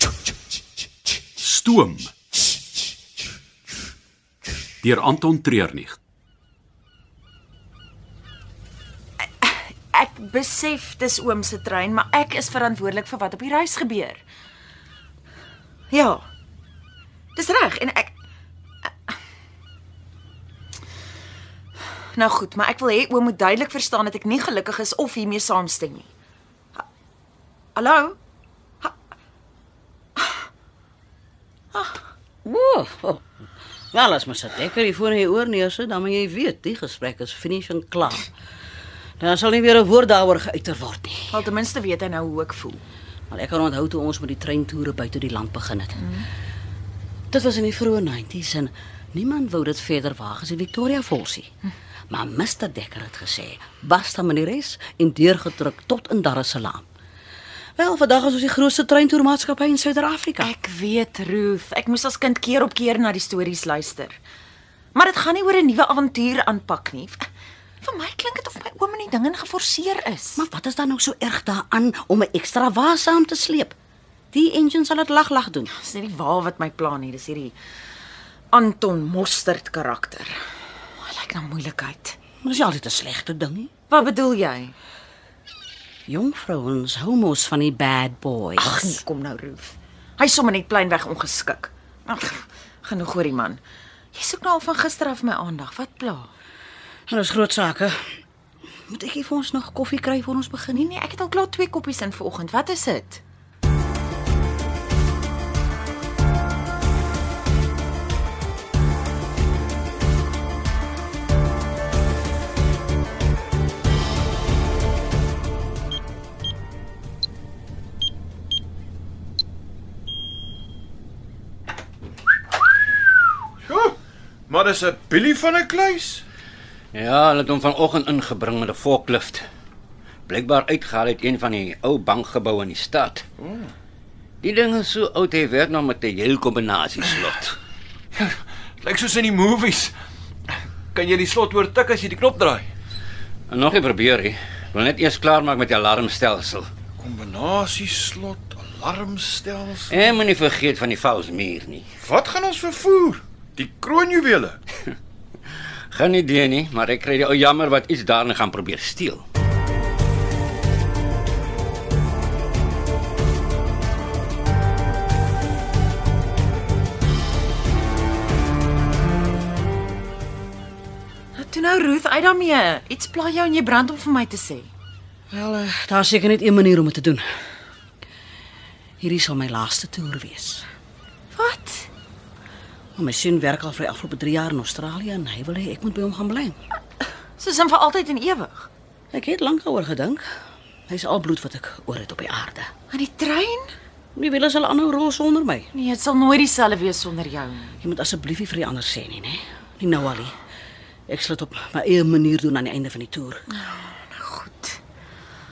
Stoom. Deur Anton Treurnig. Ek besef dis oom se trein, maar ek is verantwoordelik vir wat op die reis gebeur. Ja. Dis reg en ek Nou goed, maar ek wil hê oom moet duidelik verstaan dat ek nie gelukkig is of hiermee saamstem nie. Ha- Hallo? Woah. Oh. Wel, as mens dit lekker hier voor in jou oor neersit, dan moet jy weet, die gesprek is finies en klaar. Daar sal nie weer 'n woord daaroor geuiter word nie. Al ten minste weet hy nou hoe ek voel. Maar ek kan onthou toe ons met die treintoere buite die land begin het. Mm. Dit was in die vroeë 90's en niemand wou dit verder waag as die Victoria Falls. Mm. Maar Mr Dekker het gesê, "Basta met die res," en deurgetrek tot in Dar es Salaam. Wel, vandag is ons die grootste treintoermaatskappy in Suid-Afrika. Ek weet, Roof, ek moes as kind keer op keer na die stories luister. Maar dit gaan nie oor 'n nuwe avontuur aanpak nie. V- Vir my klink dit of my oom in die ding ingeforseer is. Maar wat is dan nou so erg daaraan om 'n ekstra wa saam te sleep? Die engine sal dit lag lag doen. dis nie die wa wat my plan nie, dis hierdie Anton Mostert karakter. Hy lyk na moeilikheid. Maar dis altyd 'n slegte ding nie. Wat bedoel jy? Jong vrouens hou mos van die bad boys. Ag, nee, kom nou, Roof. Hy's sommer net pleinweg ongeskik. Ag, genoeg oor die man. Jy soek nou al van gister af my aandag. Wat pla? en ons groot sake. Moet ek hier vir ons nog koffie kry voor ons begin? Nee nee, ek het al klaar twee koppies in vanoggend. Wat is dit? Ja, maar dis 'n bilie van 'n kluis. Ja, hulle het hom vanoggend ingebring met 'n volklift. Blykbaar uitgehaal uit een van die ou bankgeboue in die stad. Die ding is so oud hy werk nog met 'n heel kombinasie slot. Lyk soos in die movies. Kan jy die slot oortik as jy die knop draai? En nog nie probeer nie. Wil net eers klaarmaak met die alarmstelsel. Kombinasie slot, alarmstelsel. En moenie vergeet van die valsmuur nie. Wat gaan ons vervoer? Die kroonjuwele. Geen idee nie, maar ek kry die ou jammer wat iets daarin gaan probeer steel. Toe nou Ruth, uit daarmee. Iets pla jou en jy brand om vir my te sê. Wel, eh, daar is seker net een manier om dit te doen. Hierdie sal my laaste toer wees. Wat? Maar my seun werk al vir die afgelope 3 jaar in Australië en hy wil hê ek moet by hom gaan bly. Soos in vir altyd en ewig. Ek het lank daaroor gedink. Hy's al bloed wat ek oor het op die aarde. In die trein? Nie wil as hulle aanhou rol sonder my. Nee, dit sal nooit dieselfde wees sonder jou nie. Jy moet asseblief nie vir die ander sê nie, né? Nie nou al nie. Ek sal dit op my eie manier doen aan die einde van die toer. Goed.